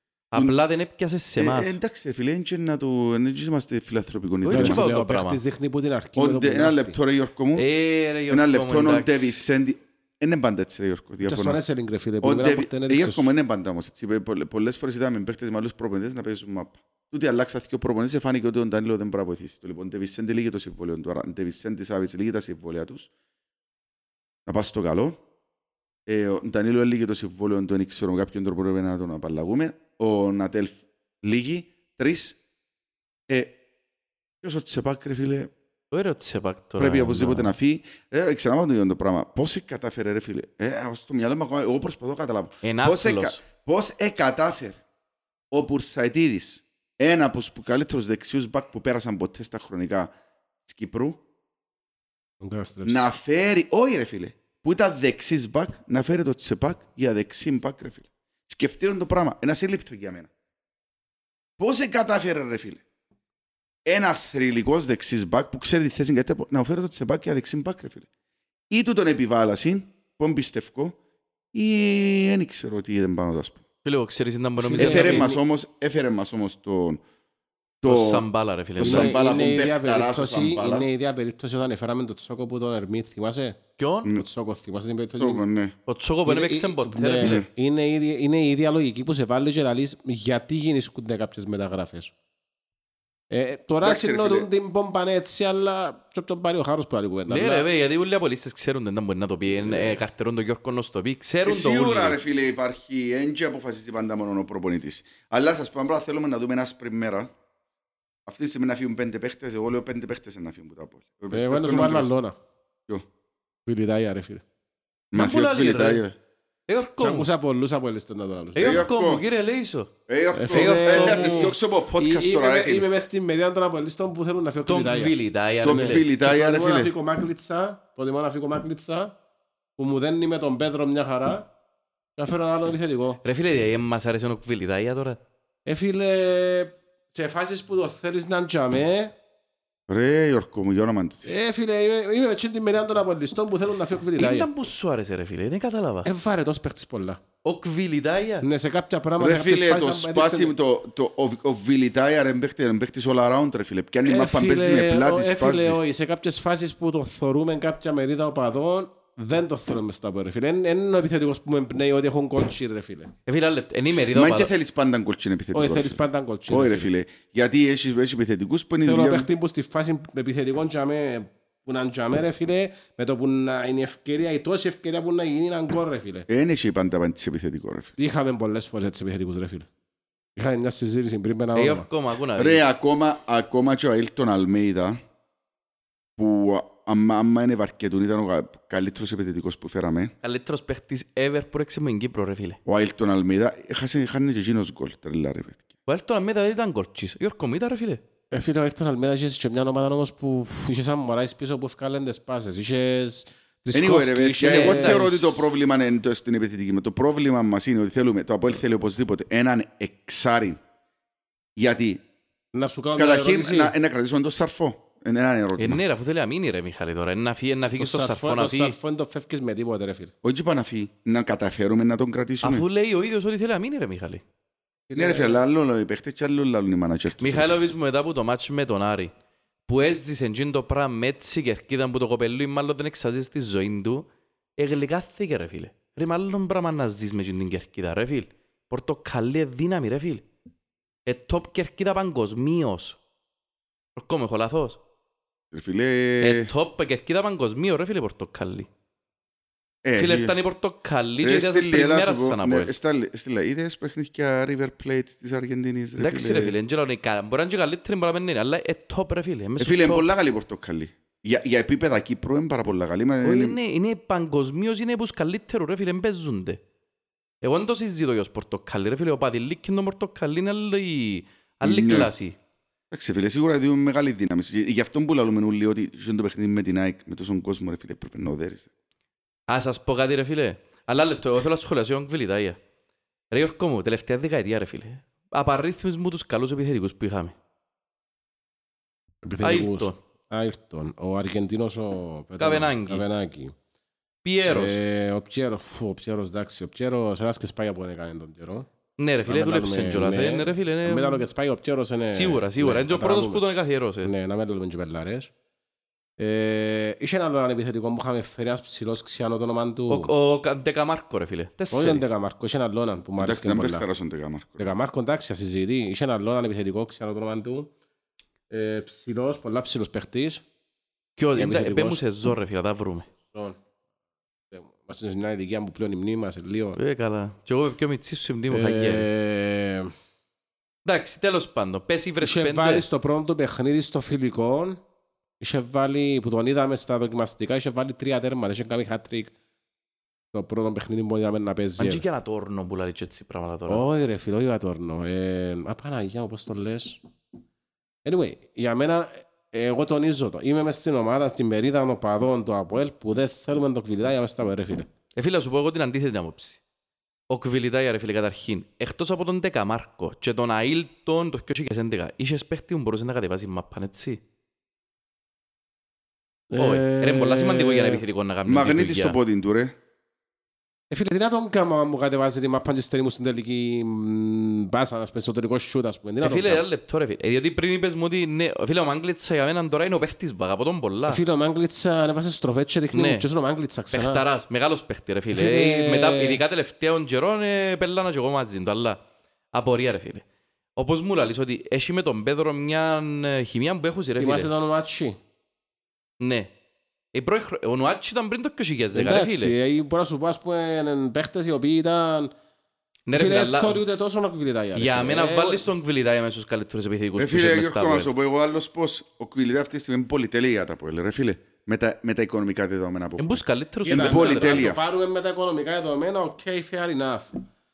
Απλά δεν έπιασε σε Ε, εμάς. ε, εντάξει, ρε φίλε, έτσι να το... εν έτσι είμαστε φιλαθροπικόν Όχι, Ρε, δεν ιδρύμα. πάω φίλε, το Ο πράγμα. παίχτης δείχνει που την αρχή. Ο με το Ντε- που Ένα έρθει. λεπτό, ρε Γιώργο μου. Ε, ρε, Γιώργο Ένα μου, λεπτό, ο εντάξει. Ντεβισέντη. Είναι πάντα έτσι, ρε Γιώργο. Και στον διαφωνώ. Έσελινγκ, ρε φίλε, που Ο εμένα Ντεβι- ποτέ δεν Ε, έδειξες. Εύχομαι είναι πάντα όμως. έτσι. Ε, πολλε- Πολλές φορές είδαμε παίχτες με άλλους προπονητές να παίζουν μάπα. Τούτοι αλλάξα και ο προπονητής και φάνηκε ότι ο Ντανίλο δεν μπορεί να βοηθήσει. Το Λοιπόν, Ντεβισέντε λύγει το συμβόλαιο του. Άρα, Ντεβισέντε Σάβιτς λύγει τα συμβόλαια τους. Να πας στο καλό. Ε, ο Ντανίλο λύγει το συμβόλαιο του, δεν ξέρω με κάποιον τρόπο πρέπει να τον απαλλαγούμε. Ο Νατέλφ λύγει. Τρεις. Ε, ποιος ο Τσεπάκ, ρε φίλε, Ωραίο τσεπάκ τώρα. ναι. Πρέπει οπωσδήποτε να φύγει. Ε, ξανά το ίδιο το πράγμα. Πώς κατάφερε ρε φίλε. Ε, στο μυαλό μου ακόμα, εγώ προσπαθώ να καταλάβω. Εν Πώς, εκα, άθλος. πώς εκατάφερε ο Πουρσαϊτίδης, ένα από τους καλύτερους δεξιούς μπακ που πέρασαν ποτέ στα χρονικά της Κύπρου, Τον καταστρέψει. να φέρει, όχι ρε φίλε, που ήταν δεξής μπακ, να φέρει το τσεπάκ για δεξί μπακ ρε φίλε. Σκεφτείτε το πράγμα, ένα σύλληπτο για μένα. Πώς εκατάφερε ρε φίλε. Ένας θρηλυκός δεξής μπακ που ξέρει τη θέση κατέ, να φέρει το τσεπάκ για δεξί μπακ ρε φίλε. Ή του τον επιβάλασαν, που εμπιστευκό, ή δεν ξέρω τι δεν πάνω να σου πω. Φίλε, εγώ ξέρεις, ήταν που νομίζω... Έφερε ότι- Ε, μας όμως, έφερε μας όμως τον... Το Το... Σαμπάλα, ρε φίλε. το Το Είναι- Σαμπάλα είναι που η ίδια μπέχταρας, ο περίπτωση- Σαμπάλα. Είναι η ίδια περίπτωση όταν έφεραμε τον Τσόκο που τον Ερμή, θυμάσαι. Ποιον? Ο Τσόκο, θυμάσαι την περίπτωση. Σόγκο, ναι. Ο Τσόκο που Είναι- δεν έπαιξε ε- ποτέ, ναι, ρε φίλε. Είναι η ίδια- είναι η ίδια λογική που σε βάλει και να λύσεις γιατί γίνεις κούνται κάποιες μεταγράφες. Ε, τώρα Εντάξει, ρε φίλε. συνοδούν την πόμπαν έτσι, αλλά και τον πάρει ο Χάρος που άλλη κουβέντα. Ναι αλλά- ρε, βέ, γιατί όλοι οι απολύστες ξέρουν δεν τα μπορεί να το πει, εν- ε, καρτερούν τον Γιώργο να το πει, Ε, ξέρουν το Σίγουρα, ρε όλοι. φίλε, υπάρχει. Δεν και αποφασίζει πάντα μόνο ο προπονητή. Αλλά σα πω, αν πράγμα θέλουμε να δούμε ένα σπριν μέρα, αυτή τη στιγμή να φύγουν πέντε παίχτε, εγώ λέω πέντε παίχτε να φύγουν που τα πόλη. Ε, Εγώ να σου βάλω λόνα. Ποιο? Βιλιτάγια ρε φίλε. Μα Μα πολλά ποιο άλλη, φίλε, ρε. τα γύρω. Ε, Γιώργο Και μου, Ακούσα πολλούς από ελίστες να το λάλλουν. ε, Γιώργο μου, κύριε Λέησο. Ε, Ε, Γιώργο, φίλε, ε, να μου. σε διώξω από podcast τώρα, ρε Είμαι φίλε. μες στην μεριά των απολύστων που θέλουν να φύγω Τον Βιλιτάγια. Βίλι Τάιαν. Τον ναι. Βίλι, τα γύρω, ρε Προτιμώ να φίλε. φύγω Μάκλητσα, προτιμώ να φύγω Μάκλητσα, που μου δένει με τον Πέτρο μια χαρά, και να φέρω ένα άλλο επιθετικό. Ρε φίλε, ε, μας άρεσε ο Βίλι Τάιαν τώρα. Ε, φίλε, σε φάσεις που το θέλεις να τζαμέ, Ρε, Γιώργο μου, για όνομα του. ε, φίλε, είμαι, είμαι με τσιν την μεριά των απολυστών που θέλουν να φύγω Ήταν Βιλιτάγια. που σου άρεσε ρε φίλε, δεν κατάλαβα. Ε, βαρετός παίχτης πολλά. Ο Κβιλιτάγια. Ναι, σε κάποια πράγματα, Ρε σε κάποιες φίλε, φάσεις... το αν πέτυχε- σπάσιμο, το, το, ο- ο Βιλιτάια ρε παίχτης, ρε παίχτης all around ρε φίλε. Πιάνει Ε, μάπα, φίλε, παίζει με πλάτη, ε, φίλε, σπάζει. όχι, σε κάποιες φάσεις που το θωρούμε κάποια μερίδα οπαδών, δεν το θέλουμε στα πόδια, ρε φίλε. Είναι είναι ο επιθετικός που με εμπνέει ότι έχουν κολτσί, ρε φίλε. Ε, φίλε, άλλο λεπτό. εν η μερίδα Μα και οπαδών. θέλεις πάντα κολτσίν επιθετικό. Όχι, ρε θέλεις φίλε. πάντα κολτσί. Όχι ρε φίλε, γιατί έχεις έχεις επιθετικούς που είναι η Θέλω δουλειά- να παίχτη που στη φάση επιθετικών τζαμέ, που να τζαμέ ρε φίλε, με το που να είναι ευκαιρία, η τόση ευκαιρία που να γίνει έναν γκολ ρε φίλε. Δεν έχει πάντα πάντης επιθετικό ρε φίλε. Είχαμε πολλές φορές έτσι επιθετικούς ρε φίλε. Είχαμε μια συζήτηση πριν με ένα Ε, όνομα. Γιώργο μου, ακού να δεις. Ρε, ακόμα, ακόμα και ο Αίλτον Αλμέιδα, που α- άμα, άμα είναι βαρκετούν, ήταν ο γα- καλύτερος επιθετικός που φέραμε. Καλύτερος παίχτης er ever που έξε με την Κύπρο ρε φίλε. Ο Αίλτον Αλμέιδα, χάσε, χάνε και εκείνος γκολ, τρελά ρε παιδιά. Ο Έλτον Αλμίδα δεν ήταν κορτσής. Ο Γιώργο μου ήταν ρε φίλε. Ε, φίλε, ο Έκτον Αλμέδα είχες και μια ομάδα όμως που είχες σαν Μωράης πίσω που ευκάλεν τις πάσες. Είχες Anyway, ρε, Τρισκόφσκι, παιδιά, είχες... εγώ θεωρώ ότι το πρόβλημα είναι το- στην επιθετική. μας. Το πρόβλημα μας είναι ότι θέλουμε, το Αποέλ θέλει οπωσδήποτε έναν εξάρι. Γιατί, Να σου κάνω μια καταρχήν, ερώτηση. να, ε, να κρατήσουμε τον σαρφό. Είναι ένα Ε, ερώτημα. ναι ρε, αφού θέλει να μείνει ρε Μιχάλη τώρα. Είναι να φύγει, είναι να φύγει Το στο σαρφό σαρφό να το φύγει. σαρφό δεν το φεύγεις με τίποτε ρε φίλε. Όχι πάνω να φύγει, να καταφέρουμε να τον κρατήσουμε. Ε, Αφού λέει ο ίδιος ότι θέλει να μείνει ρε Μιχάλη. Ναι ρε φίλε, αλλά άλλο λέει οι παίχτες και άλλο λαλούν οι μάνατζερ τους. Μιχαήλοβιτς μου μετά από το μάτσο με τον Άρη που έζησε εκείνο το πράγμα με έτσι κερκίδα που το κοπελούι μάλλον δεν εξαζεί στη ζωή του εγλυκάθηκε ρε φίλε. Ρε μάλλον πράγμα να ζεις με εκείνη την κερκίδα ρε φίλε. Πορτοκαλί δύναμη ρε φίλε. Ε top κερκίδα παγκοσμίως. Ορκόμαι έχω λαθός. Ρε φίλε, Ε top κερκίδα παγκοσμίως ρε φίλε πορτοκαλί. ε, Φίλε ε, ήταν η πορτοκαλί και Ρε, ήταν σας στείλε, έλα πριμέρα σου πω, σαν να πω. ε. ναι, στάλε- στείλε, είδες παιχνίδια River Plate της Αργεντινής, ρε Εντάξει ρε φίλε, εν τζελώνει κα- μπορεί να είναι και καλύτερη μπορεί να μην είναι, αλλά ε top ρε φίλε. Ε, μέσα φίλε, στο είναι top. πολλά καλή η πορτοκαλί. Για, για επίπεδα Κύπρου είναι πάρα πολλά καλή. μα Ε, Όχι, είναι- είναι, είναι παγκοσμίως, είναι πους καλύτερο ρε φίλε, παίζονται. Εγώ δεν το συζητώ για ως πορτοκαλί ρε φίλε, ο Παδηλίκ και το πορτοκαλί είναι άλλη, άλλη Ναι. κλάση. Εντάξει, φίλε, σίγουρα δίνουν μεγάλη δύναμη. Γι- Γι' αυτό που λαλούμε όλοι ότι είναι το παιχνίδι με την ΑΕΚ, με τόσον κόσμο, ρε φίλε, πρέπει να οδέρεις. Α, σας πω κάτι ρε φίλε. Αλλά λεπτό, εγώ θέλω να σχολιάσω τον Κβιλιτάγια. Ρε Γιώργο μου, τελευταία δεκαετία ρε φίλε. Απαρίθμεις μου τους καλούς επιθετικούς που είχαμε. Επιθετικούς. Άιλτον, Άιρτον, ο Αργεντίνος ο Πέτρο- Καβενάγκη. Καβενάγκη. Πιέρος. Ε, ο Πιέρος, φου, ο Πιέρος, εντάξει, ο Πιέρος, ένας και σπάει από δεν έκανε τον Πιέρο. Ναι ρε φίλε, να δούλεψε μιλάμε, κιόλας. ναι. ε, Ναι ρε φίλε, Αν Μετά το ναι. και σπάει ο Πιέρος είναι... Σίγουρα, σίγουρα. ναι, Είναι ο να τα πρώτος πούμε. που τον καθιερώσε. Ναι, να μην λέμε και πελάρες. Ε, είχε ένα άλλο επιθετικό που είχαμε φέρει ένας ψηλός ξιάνο το όνομα του. Ο- Ο Ντεκαμάρκο ρε φίλε. Όχι τον Τέσσερις. Δεκαμάρκο, είχε ένα άλλο που Εντάξει, μου άρεσε δεν πολλά. παιχταράς τον Τεκαμάρκο. Δεκαμάρκο, εντάξει, ασυζητεί. Είχε ένα άλλο επιθετικό ξιάνο το όνομα του. Ε, ψηλός, πολλά ψηλός παίχτης. Ποιος, Ε, εντάξει, επιθετικός. πες μου σε ζω ρε φίλε, θα τα βρούμε. Ε, Είμαστε σε μια ηλικία που πλέον η μνήμη μας, ε, λίγο. Ε, καλά. Κι εγώ πιο μητσής σου μνήμη μου χαγιά. Ε, Ε, Εντάξει, τέλος πάντων. Πες ή βρες Είχε πέντε. βάλει στο πρώτο του παιχνίδι στο φιλικό, είχε βάλει, που τον είδαμε στα δοκιμαστικά, είχε βάλει τρία τέρματα, είχε κάνει hat-trick το πρώτο παιχνίδι που είδαμε να Αν και παίζει. και ένα τόρνο που λέει και έτσι πράγματα τώρα. Όχι ρε φίλο, όχι Βατόρνο. Ε, Απαναγιά, όπως το λες. Anyway, για μένα, ε, εγώ τονίζω το. Είμαι μες στην ομάδα, στην περίδα των οπαδών του ΑΠΟΕΛ που δεν θέλουμε το κβιλιτάγια μέσα στα παιδιά, ρε φίλε. Ε, φίλε, να σου πω εγώ την αντίθετη άποψη. Ο Κβιλιτάγια, ρε φίλε, καταρχήν, εκτός από τον Τεκαμάρκο και τον Αίλτον το 2011, είχες παίχτη που μπορούσε να κατεβάσει μαπάν, έτσι. Όχι, Ε, ρε, είναι πολλά σημαντικό για ένα επιθετικό να κάνει Μαγνήτη λειτουργία. στο πόδι του, ρε. Ε, φίλε, τι να τον κάνω άμα μου κατεβάζει τη μάπα και στερεί μου στην τελική μ, μπάσα, να πούμε, στο τελικό shoot, ας πούμε. Τι να Ε, τον φίλε, κάνω. ένα λεπτό, ρε φίλε. Ε, διότι πριν είπες μου ότι ναι, ε, φίλε, ο Μάγκλητσα για μένα τώρα είναι ο παίχτης μου, αγαπώ τον πολλά. Φίλε, ο Μάγκλητσα ανέβασε στροφές και δείχνει Ναι. μου ποιος είναι ο Μάγκλητσα ξανά. Πεχταράς, μεγάλος παίχτη ρε φίλε. Φίλε- Ε, Μετά, ειδικά τελευταίων καιρών, ε, πελάνα και εγώ μαζί του, αλλά απορία ρε φίλε. Όπως μου λαλείς ότι έχει με τον Πέδρο μια ε, χημία που έχω ρε Θυμάστε φίλε. το όνομα Τσι. Ναι. Η πρώη χρο- Ο Νουάτσι ήταν πριν το 2010 ρε Εντάξει, φίλε. ε, μπορώ να σου πω, ας πούμε, εν- παίχτες οι οποίοι ήταν... Ναι ρε Φίλε, φίλε, δεν αλλά θεωρεί ούτε τόσο να κουβιλητάει, ρε, για φίλε. μένα Ε, βάλεις τον Κβιλιτάη μέσα στους καλύτερους επιθετικούς Ρε που είχε Ε, φίλε, μες Γιώργο, στα να ΑΠΟΕΛ. σου πω εγώ άλλος πως ο Κουιλιδά αυτή τη στιγμή είναι πολυτελεία τα ΑΠΟΕΛ, ρε φίλε. Με τα, με τα οικονομικά δεδομένα που Εν έχουμε. πούς καλύτερους Κοίτα, σου πολύ λέω. ναι, τέλεια. αν το πάρουμε με τα οικονομικά δεδομένα, οκ, fair enough.